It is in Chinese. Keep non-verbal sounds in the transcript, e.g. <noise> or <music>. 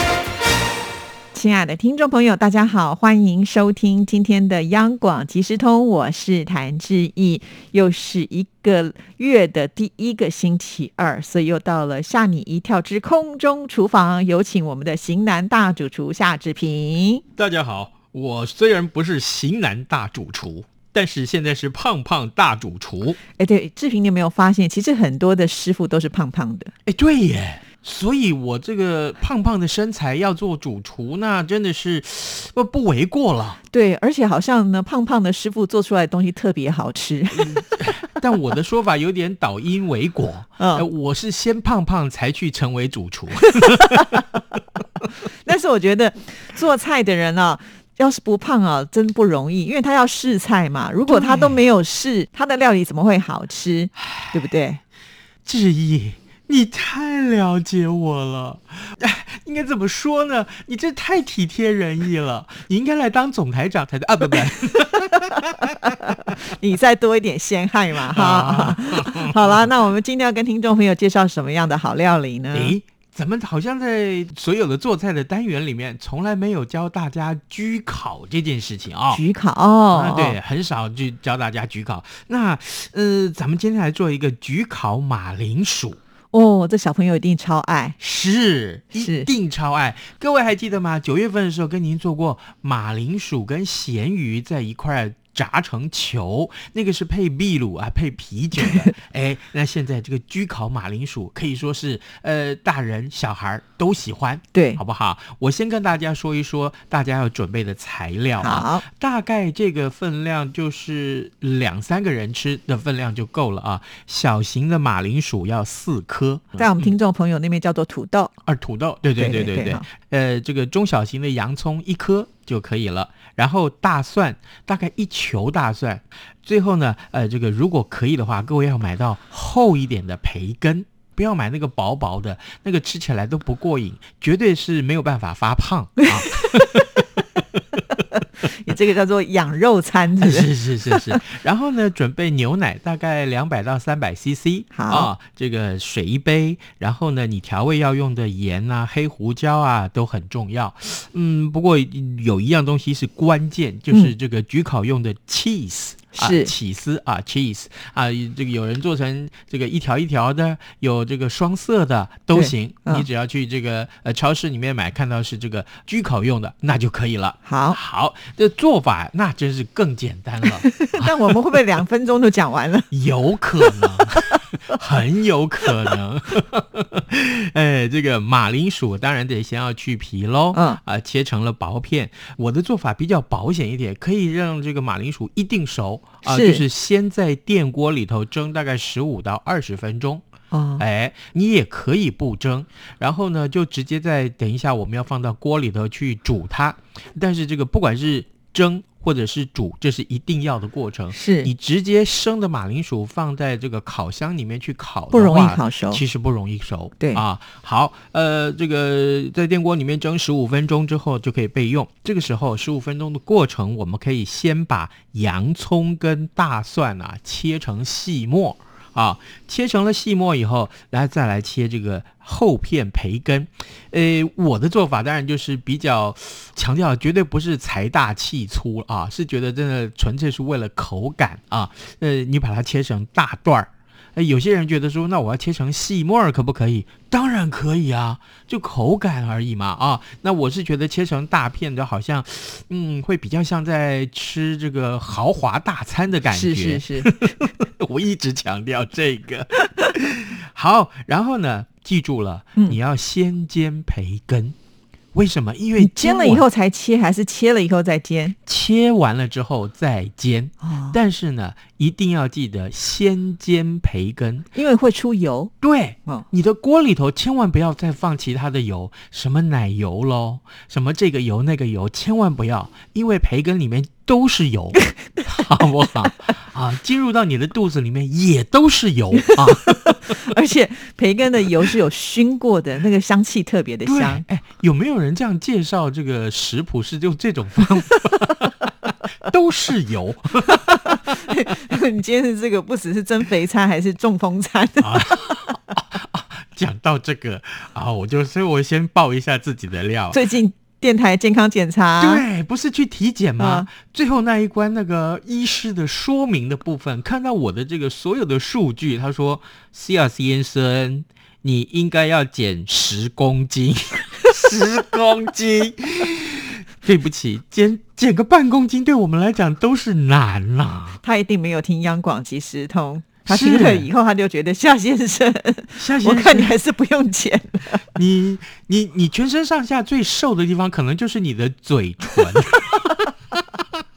亲爱的听众朋友，大家好，欢迎收听今天的央广即时通，我是谭志毅，又是一个月的第一个星期二，所以又到了吓你一跳之空中厨房，有请我们的型男大主厨夏志平。大家好，我虽然不是型男大主厨，但是现在是胖胖大主厨。哎，对，志平，你有没有发现，其实很多的师傅都是胖胖的？哎，对耶，所以我这个胖胖的身材要做主厨，那真的是呃不不为过了。对，而且好像呢，胖胖的师傅做出来的东西特别好吃。 <laughs> 但我的说法有点倒因为 <laughs> 果，嗯呃我是先胖胖才去成为主 <laughs> 厨。 <laughs> 但是我觉得做菜的人啊，要是不胖啊，真不容易，因为他要试菜嘛。如果他都没有试，他的料理怎么会好吃？对不对？志毅，你太了解我了。哎，应该怎么说呢？你这太体贴人意了。你应该来当总台长才对啊！ <laughs> 不不，你再多一点陷害嘛，啊哈。 <laughs> 好了，那我们今天要跟听众朋友介绍什么样的好料理呢？诶，咱们好像在所有的做菜的单元里面，从来没有教大家焗烤这件事情啊、焗烤哦啊，，对，很少去教大家焗烤。那，呃，咱们今天来做一个焗烤马铃薯，哦，这小朋友一定超爱。是，是一定超爱。各位还记得吗？九月份的时候跟您做过马铃薯跟咸鱼在一块儿炸成球，那个是配秘鲁啊，配啤酒 <laughs> 的。哎，那现在这个焗烤马铃薯可以说是，呃，大人小孩儿都喜欢。对好，不好？我先跟大家说一说大家要准备的材料啊，好，大概这个分量就是两三个人吃的分量就够了啊。小型的马铃薯要四颗，在我们听众朋友那边叫做土豆，二土豆，对对对对对对对对好，呃，这个中小型的洋葱一颗就可以了，然后大蒜大概一球大蒜，最后呢，呃，这个如果可以的话，各位要买到厚一点的培根。不要买那个薄薄的，那个吃起来都不过瘾，绝对是没有办法发胖啊！你这个叫做养肉餐，是不是？嗯 <laughs> 是是 <laughs> 是是。然后呢，准备牛奶大概两百到三百 CC， <laughs> 好啊，这个水一杯。然后呢，你调味要用的盐啊、黑胡椒啊都很重要。嗯，不过有一样东西是关键，就是这个焗烤用的 cheese、嗯啊是起司啊，cheese 啊，这个有人做成这个一条一条的，有这个双色的都对行。嗯你只要去这个呃超市里面买，看到是这个焗烤用的，那就可以了。好， <laughs> 好，这做法那真是更简单了，但我们会不会两分钟就讲完了？有可能， <laughs> 很有可能。 <laughs> 哎，这个马铃薯当然得先要去皮喽，嗯啊、切成了薄片。我的做法比较保险一点，可以让这个马铃薯一定熟啊、是就是先在电锅里头蒸大概十五到二十分钟。哦， <laughs> 哎，你也可以不蒸，然后呢，就直接在等一下我们要放到锅里头去煮它。但是这个不管是蒸或者是煮，这是一定要的过程。哦是你直接生的马铃薯放在这个烤箱里面去烤，不容易烤熟其实不容易熟。对啊，好，呃，这个在电锅里面蒸十五分钟之后就可以备用。这个时候十五分钟的过程，我们可以先把洋葱跟大蒜啊切成细末。啊，切成了细末以后，然后再来切这个厚片培根。呃，我的做法当然就是比较强调，绝对不是财大气粗啊，是觉得真的纯粹是为了口感啊。呃，你把它切成大段儿。呃有些人觉得说，那我要切成细末儿可不可以？当然可以啊，就口感而已嘛啊。那我是觉得切成大片的，好像，嗯，会比较像在吃这个豪华大餐的感觉。是是是， <laughs> 我一直强调这个。好，然后呢，记住了，嗯你要先煎培根。为什么？因为你煎了以后才切，还是切了以后再煎？切完了之后再煎，哦，但是呢，一定要记得先煎培根。因为会出油。对，哦，你的锅里头千万不要再放其他的油，什么奶油喽，什么这个油那个油，千万不要，因为培根里面都是油，好不好？啊，进入到你的肚子里面也都是油啊。而且培根的油是有熏过的，那个香气特别的对，香。 <laughs> 哎，有没有人这样介绍这个食谱是用这种方法？ <laughs> 都是油你今天的这个不只是增肥餐，还是中风餐。哦讲到这个啊，我就所以我先爆一下自己的料。最近电台健康检查，对，不是去体检吗？最后那一关那个医师的说明的部分，看到我的这个所有的数据，他说：“西尔先生，你应该要减十公斤， <laughs> 十公斤。” <laughs> 对不起，减减个半公斤对我们来讲都是难啦、他一定没有听央广即时通。他是听了以后，他就觉得夏先生，夏先我生，看你还是不用钱。 <laughs> 你你你全身上下最瘦的地方，可能就是你的嘴唇， <laughs>